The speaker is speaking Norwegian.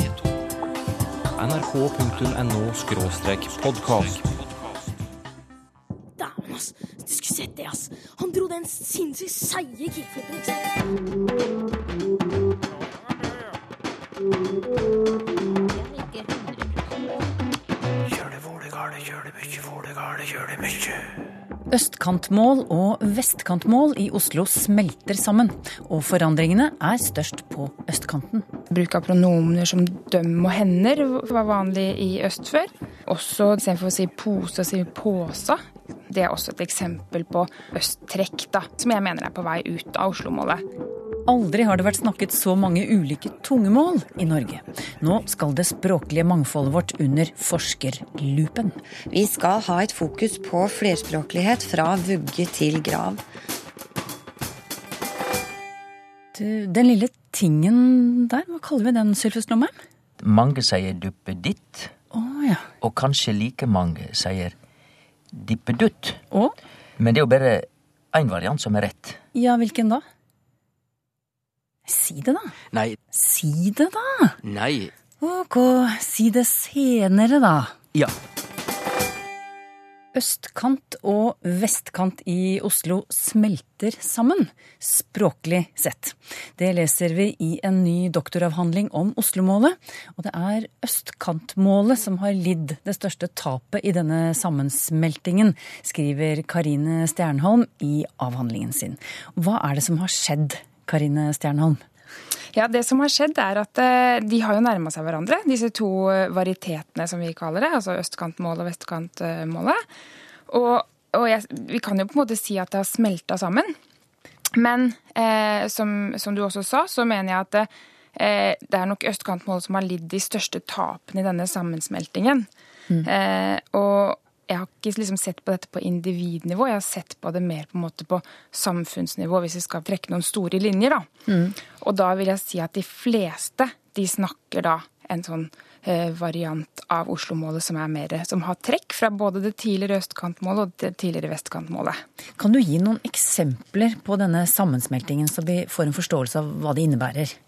nrk.no-podkast. Dæven, ass. Du skulle sett det, ass. Han dro den sinnssykt seige kickflipen, Østkantmål og vestkantmål i Oslo smelter sammen, og forandringene er størst på østkanten. Bruk av pronomener som døm og hender var vanlig i øst før. Også istedenfor å si pose, si påsa. Det er også et eksempel på østtrekk, da, som jeg mener er på vei ut av Oslo-målet. Aldri har det vært snakket så mange ulike tungemål i Norge. Nå skal det språklige mangfoldet vårt under forskerlupen. Vi skal ha et fokus på flerspråklighet fra vugge til grav. Du, den lille tingen der, hva kaller vi den, Sylfus Lomheim? Mange sier duppeditt, Oh, ja. og kanskje like mange sier dippedutt. Oh. Men det er jo bare én variant som er rett. Ja, hvilken da? Si det, da. Nei, Si det, da. nei. Ok, si det senere, da. Ja. Østkant og vestkant i Oslo smelter sammen, språklig sett. Det leser vi i en ny doktoravhandling om Oslomålet. Og det er østkantmålet som har lidd det største tapet i denne sammensmeltingen, skriver Karine Stjernholm i avhandlingen sin. Hva er det som har skjedd, Karine Stjernholm? Ja, Det som har skjedd, er at eh, de har jo nærma seg hverandre, disse to varitetene varietetene som vi kaller det. Altså østkantmålet og vestkantmålet. Og, og jeg, vi kan jo på en måte si at det har smelta sammen. Men eh, som, som, du også sa, så mener jeg at eh, det er nok østkantmålet som har lidd de største tapene i denne sammensmeltingen. Mm. Eh, og jeg har ikke liksom sett på dette på individnivå, jeg har sett på det mer på, på samfunnsnivå, hvis vi skal trekke noen store linjer. Da. Mm. Og da vil jeg si at de fleste de snakker da en sånn eh, variant av Oslo-målet som er mer, som har trekk fra både det tidligere østkantmålet og det tidligere vestkantmålet. Kan du gi noen eksempler på denne sammensmeltingen, så vi får en forståelse av hva det innebærer?